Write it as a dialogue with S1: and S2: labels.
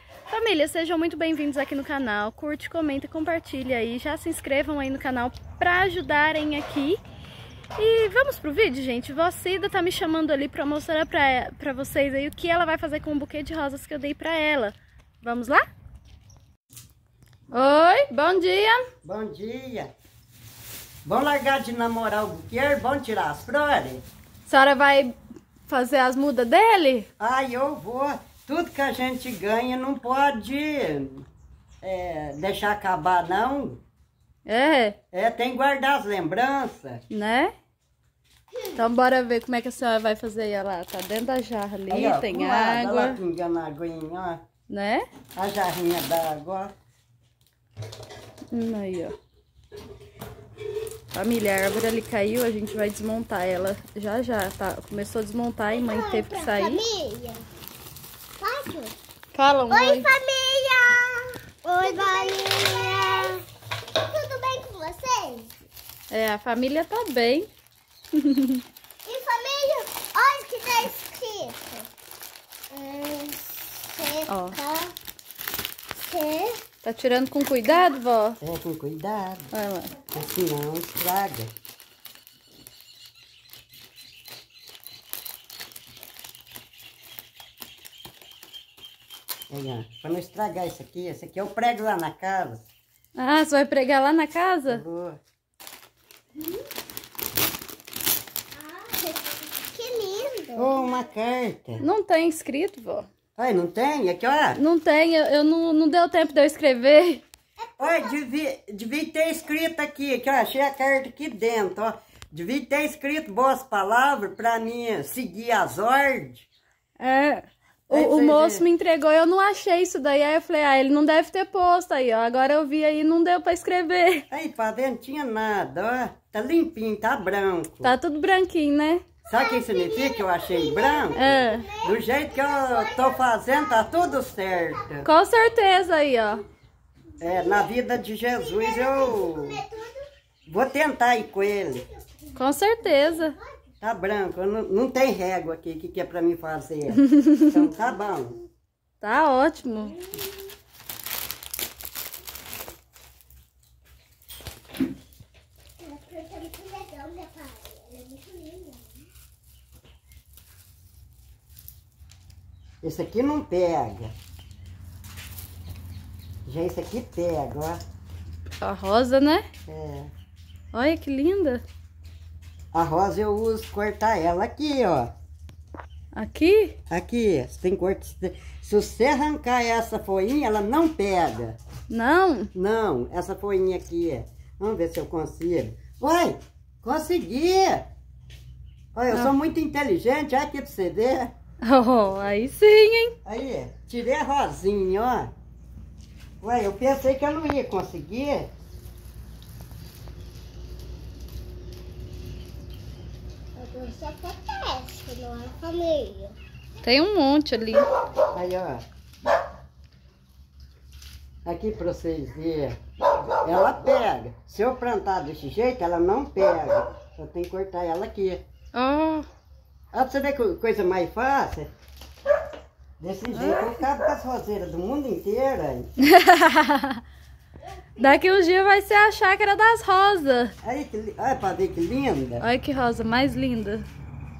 S1: Família, sejam muito bem-vindos aqui no canal. Curte, comenta compartilha aí. Já se inscrevam aí no canal para ajudarem aqui. E vamos pro vídeo, gente. Vó Cida tá me chamando ali para mostrar pra vocês aí o que ela vai fazer com o buquê de rosas que eu dei pra ela. Vamos lá? Oi, bom dia!
S2: Bom dia! Vamos largar de namorar o buquê? Vamos tirar as flores?
S1: A senhora vai fazer as mudas dele?
S2: Ah, eu vou. Tudo que a gente ganha não pode é, deixar acabar, não.
S1: É?
S2: É, tem que guardar as lembranças.
S1: Né? Então bora ver como é que a senhora vai fazer ela. Tá dentro da jarra ali,
S2: Aí, ó,
S1: tem
S2: lado,
S1: água.
S2: Ela pingando a aguinha, ó.
S1: Né?
S2: A jarrinha d'água,
S1: Hum, aí, ó. Família, a árvore ali caiu, a gente vai desmontar ela já já, tá? Começou a desmontar e mãe teve que sair.
S3: Família.
S1: Fala um
S3: Oi, família! Oi, família! Tudo bem com vocês?
S1: É, a família tá bem.
S3: E família, olha o que tá escrito. Hum,
S1: Ó.
S3: seca, se,
S1: Tá tirando com cuidado, vó?
S2: É, com cuidado,
S1: Olha lá.
S2: porque senão estraga. Aí, ó, pra não estragar isso aqui, esse aqui eu prego lá na casa.
S1: Ah, você vai pregar lá na casa?
S2: Vou.
S3: que lindo!
S2: Oh, uma carta.
S1: Não tem escrito, vó.
S2: Ai, não tem? Aqui, ó.
S1: Não tem, eu, eu não, não deu tempo de eu escrever.
S2: Olha, devia, devia ter escrito aqui, que eu achei a carta aqui dentro, ó. Devia ter escrito boas palavras pra mim seguir as ordens.
S1: É. O,
S2: Aí
S1: o moço
S2: vê.
S1: me entregou, eu não achei isso daí. Aí eu falei, ah, ele não deve ter posto aí, ó. Agora eu vi aí, não deu pra escrever.
S2: Aí, não tinha nada, ó. Tá limpinho, tá branco.
S1: Tá tudo branquinho, né?
S2: Sabe o que significa que eu achei branco?
S1: É.
S2: Do jeito que eu tô fazendo, tá tudo certo.
S1: Com certeza aí, ó.
S2: É, na vida de Jesus eu vou tentar ir com ele.
S1: Com certeza.
S2: Tá branco, não, não tem régua aqui, que, que é pra mim fazer. Então tá bom.
S1: Tá ótimo.
S3: Ela é muito legal, minha pai. Ela é muito linda.
S2: Esse aqui não pega. Já esse aqui pega, ó.
S1: A rosa, né?
S2: É.
S1: Olha que linda.
S2: A rosa eu uso cortar ela aqui, ó.
S1: Aqui?
S2: Aqui, você tem cortar. Se você arrancar essa folhinha, ela não pega.
S1: Não.
S2: Não, essa folhinha aqui. Vamos ver se eu consigo. Oi, consegui! Olha, eu
S1: Ah.
S2: sou muito inteligente, olha aqui pra você ver.
S1: Oh, aí sim, hein?
S2: Aí, tirei a rosinha, ó. Ué, eu pensei que eu não ia conseguir.
S3: Até teste, não é, família?
S1: Tem um monte ali.
S2: Aí, ó. Aqui pra vocês verem. Ela pega. Se eu plantar desse jeito, ela não pega. Eu tenho que cortar ela aqui.
S1: Oh,
S2: Ó, pra você ver que coisa mais fácil. Desse jeito eu cabo com as roseiras do mundo inteiro.
S1: daqui uns dias vai ser a chácara das rosas.
S2: Aí, que, olha pra ver que linda.
S1: Olha que rosa mais linda.